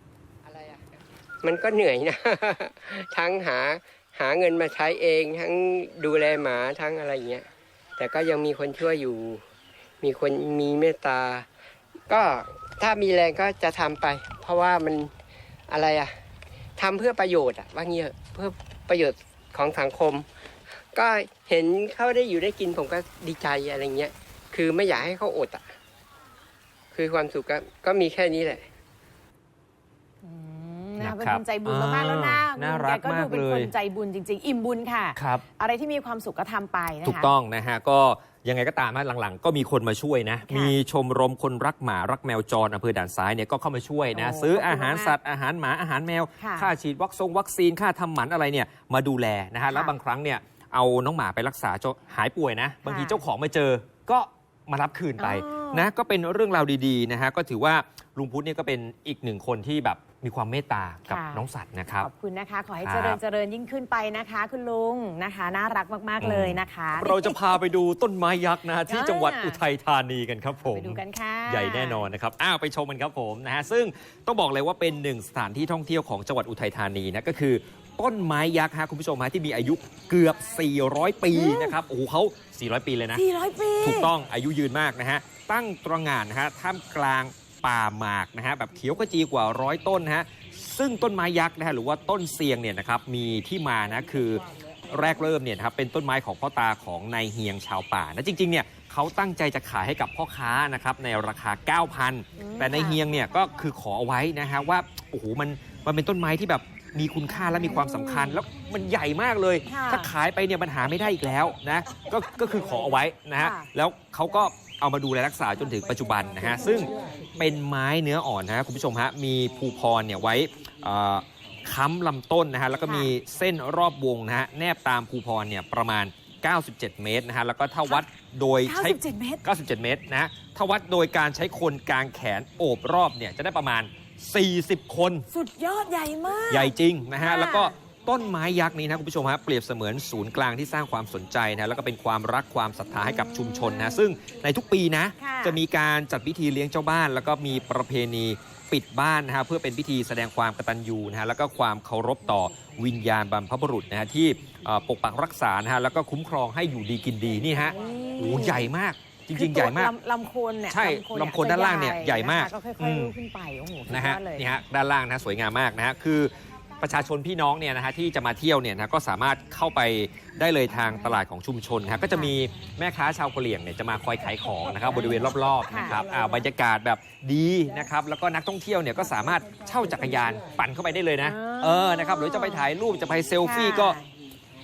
อะไรอะมันก็เหนื่อยนะ ทั้งหาหาเงินมาใช้เอง ทั้งดูแลหมาทั้งอะไรอย่างเงี้ย แต่ก็ยังมีคนช่วยอยู่ มีคนมีเมตตา ก็ถ้ามีแรงก็จะทำไป เพราะว่ามันอะไรอะทำเพื่อประโยชน์อะว่างี้เถอะเพื่อประโยชน์ของสังคม ก็เห็นเขาได้อยู่ได้กินผมก็ดีใจอะไรเงี้ย คือไม่อยากให้เขาอดอะคือความสุขก็ก็มีแค่นี้แหละ เป็นนะครับคนใจบุญมากๆแล้วนะอ่าน่ารักแก็ดูเป็นมากเลยคนใจบุญจริง ๆ อิ่มบุญค่ะครับอะไรที่มีความสุขก็ทำไปนะคะถูกต้องนะฮะก็ยังไงก็ตามนะหลังๆ ก็มีคนมาช่วยนะค่ะมีชมรมคนรักหมารักแมวจรอำเภอด่านซ้ายเนี่ยก็เข้ามาช่วยนะโอ้ซื้อขอบคุณอาหารมากสัตว์อาหารหมาอาหารแมว ค่ะค่าฉีดวัคซงวัคซีนค่าทำหมันอะไรเนี่ยมาดูแลนะฮะแล้วค่ะบางครั้งเนี่ยเอาน้องหมาไปรักษาจนหายป่วยนะ บางทีค่ะเจ้าของมาเจอก็มารับคืนไปอ๋อ นะก็เป็นเรื่องราวดีๆนะฮะก็ถือว่าลุงพุทธเนี่ยก็เป็นอีกหนึ่งคนที่แบบมีความเมตตากับค่ะ น้องสัตว์นะครับ ขอบคุณนะคะ ขอให้ครัเจบริญเจริญยิ่งขึ้นไปนะคะ คุณลุงนะคะ น่ารักมาก ๆ เลยนะคะ เราจะพาไปดูต้นไม้ยักษ์นะฮะที่อ่าจังหวัดอุทัยธานีกันครับผม ไปดูกันค่ะ ใหญ่แน่นอนนะครับ อ้าวไปชมกันครับผมนะฮะ ซึ่งต้องบอกเลยว่าเป็นหนึ่งสถานที่ท่องเที่ยวของจังหวัดอุทัยธานีนะ ก็คือต้นไม้ยักษ์ฮะคุณผู้ชมฮะที่มีอายุเกือบ 400 ปีนะครับ โอ้โหเขา400 ปีเลยนะ 400 ปี ถูกต้องอายุยืนมากนะฮะ ตั้งตระหง่านนะฮะท่ามกลางป่าหมากนะฮะแบบเขียวขจีกว่าร้อยต้นนะฮะซึ่งต้นไม้ยักษ์นะฮะหรือว่าต้นเซียงเนี่ยนะครับมีที่มานะคือแรกเริ่มเนี่ยครับเป็นต้นไม้ของพ่อตาของนายเฮียงชาวป่านะจริงๆเนี่ยเขาตั้งใจจะขายให้กับพ่อค้านะครับในราคา 9,000 แต่นายเฮียงเนี่ยก็คือขอเอาไว้นะฮะว่าโอ้โหมันมันเป็นต้นไม้ที่แบบ มีคุณค่าและมีความสำคัญ แล้วมันใหญ่มากเลยค่ะถ้าขายไปเนี่ยมันหาไม่ได้อีกแล้วนะก็ก็คือขอเอาไว้นะฮะค่ะแล้วเขาก็เอามาดูแลรักษาจนถึงปัจจุบันนะฮะซึ่งเป็นไม้เนื้ออ่อนนะฮะคุณผู้ชมฮะมีภูพรเนี่ยไว้เอ่อค้ำลำต้นนะฮะแล้วก็มีเส้นรอบวงนะฮะแนบตามภูพรเนี่ยประมาณ 97 เมตรนะฮะแล้วก็ถ้าวัดโดยใช้97เมตร 97 เมตรนะฮะถ้าวัดโดยการใช้คนกลางแขนโอบรอบเนี่ยจะได้ประมาณ 40 คน สุดยอดใหญ่มาก ใหญ่จริงนะฮะ ค่ะ แล้วก็ต้นไม้ยักษ์นี้นะคุณผู้ชมฮะเปรียบเสมือนศูนย์กลางที่สร้างความสนใจนะแล้วก็เป็นความรักความศรัทธาให้กับชุมชนนะ ซึ่งในทุกปีนะ ค่ะ จะมีการจัดพิธีเลี้ยงเจ้าบ้าน แล้วก็มีประเพณีปิดบ้านนะฮะเพื่อเป็นพิธีแสดงความกตัญญูนะฮะแล้วก็ความเคารพต่อวิญญาณบรรพบุรุษนะฮะที่เอ่อปกปักรักษานะฮะแล้วก็คุ้มครองให้อยู่ดีกินดีนี่ฮะโอ้โหใหญ่มาก จริง ๆ ใหญ่มากคือตัวลำลำโคนเนี่ยใช่เยลำโคนด้านล่างเนี่ยจะใหญ่มากนะคะก็ค่อือยมๆลุกขึ้นไปโอ้โหสุดนะยฮะอดเลยนี่ฮะด้านล่างนะสวยงามมากนะฮะคือประชาชนพี่น้องเนี่ยนะฮะที่จะมาเที่ยวเนี่ยนะก็สามารถเข้าไปได้เลยทางตลาดของชุมชนนะฮะก็จะมีแม่ค้าชาวกะเหรี่ยงเนี่ยจะมาคอยขายของนะครับบริเวณรอบๆนะครับอ่าบรรยากาศแบบดีนะครับแล้วก็นักท่องเที่ยวเนี่ยก็สามารถเช่าจักรยานปั่นเข้าไปได้เลยนะเออนะครับหรือจะไปถ่ายรูปจะไปเซลฟี่ก็